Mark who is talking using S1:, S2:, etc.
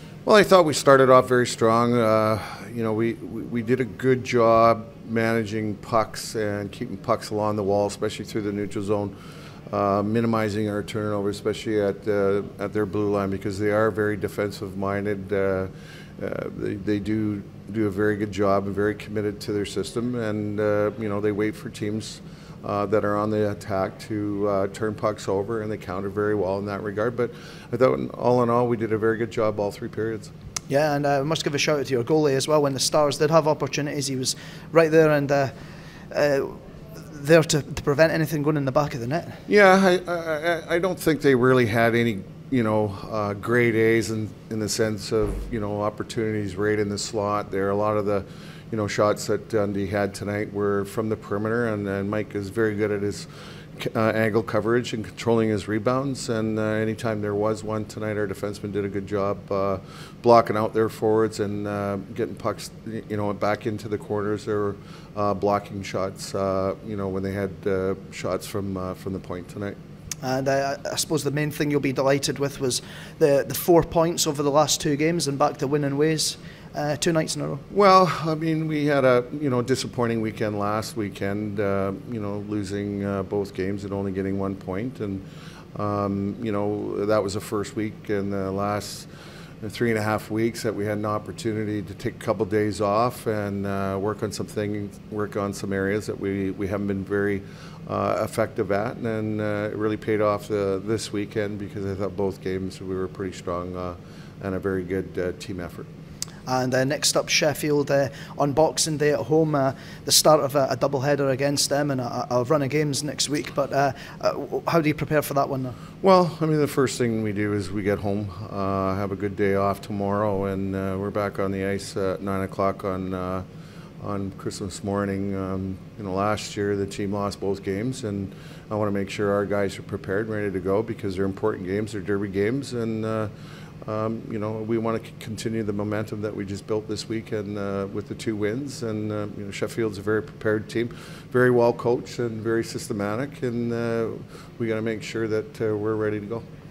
S1: Well, I thought we started off very strong. Uh, you know, we, we, we did a good job managing pucks and keeping pucks along the wall, especially through the neutral zone, uh, minimizing our turnover, especially at uh, at their blue line because they are very defensive minded. They, they do do a very good job and very committed to their system, and you know they wait for teams. Uh, that are on the attack to uh, turn pucks over, and they countered very well in that regard. But I thought, all in all, we did a very good job all three periods.
S2: Yeah, and I must give a shout out to your goalie as well. When the Stars did have opportunities, he was right there and uh, uh, there to, to, prevent anything going in the back of the net.
S1: Yeah, I, I, I don't think they really had any, you know, uh, grade A's in, in the sense of, you know, opportunities right in the slot. There, are a lot of the you know, shots that Dundee had tonight were from the perimeter, and, and Mike is very good at his uh, angle coverage and controlling his rebounds. And uh, anytime there was one tonight, our defensemen did a good job uh, blocking out their forwards and uh, getting pucks, you know, back into the corners. Uh, blocking shots, uh, you know, when they had shots from from the point tonight.
S2: And I, I, suppose the main thing you'll be delighted with was the, the four points over the last two games and back to winning ways uh, two nights in a row.
S1: Well, I mean, we had a you know disappointing weekend last weekend. Uh, you know, losing uh, both games and only getting one point, and um, you know that was the first week and the last three and a half weeks that we had an opportunity to take a couple days off and uh, work on some things, work on some areas that we, we haven't been very uh, effective at, and uh, it really paid off this weekend because I thought both games we were pretty strong uh, and a very good uh, team effort.
S2: And uh, next up, Sheffield uh, on Boxing Day at home, uh, the start of a, a double header against them and a, a, run of games next week. But uh, uh, how do you prepare for that one?
S1: Well, I mean, the first thing we do is we get home, uh, have a good day off tomorrow, and we're back on the ice at 9 o'clock on. on Christmas morning, um, you know, last year the team lost both games, and I want to make sure our guys are prepared, and ready to go because they're important games, they're derby games, and um, you know, we want to continue the momentum that we just built this weekend uh, with the two wins. And uh, you know, Sheffield's a very prepared team, very well coached and very systematic. And uh, we got to make sure that uh, we're ready to go.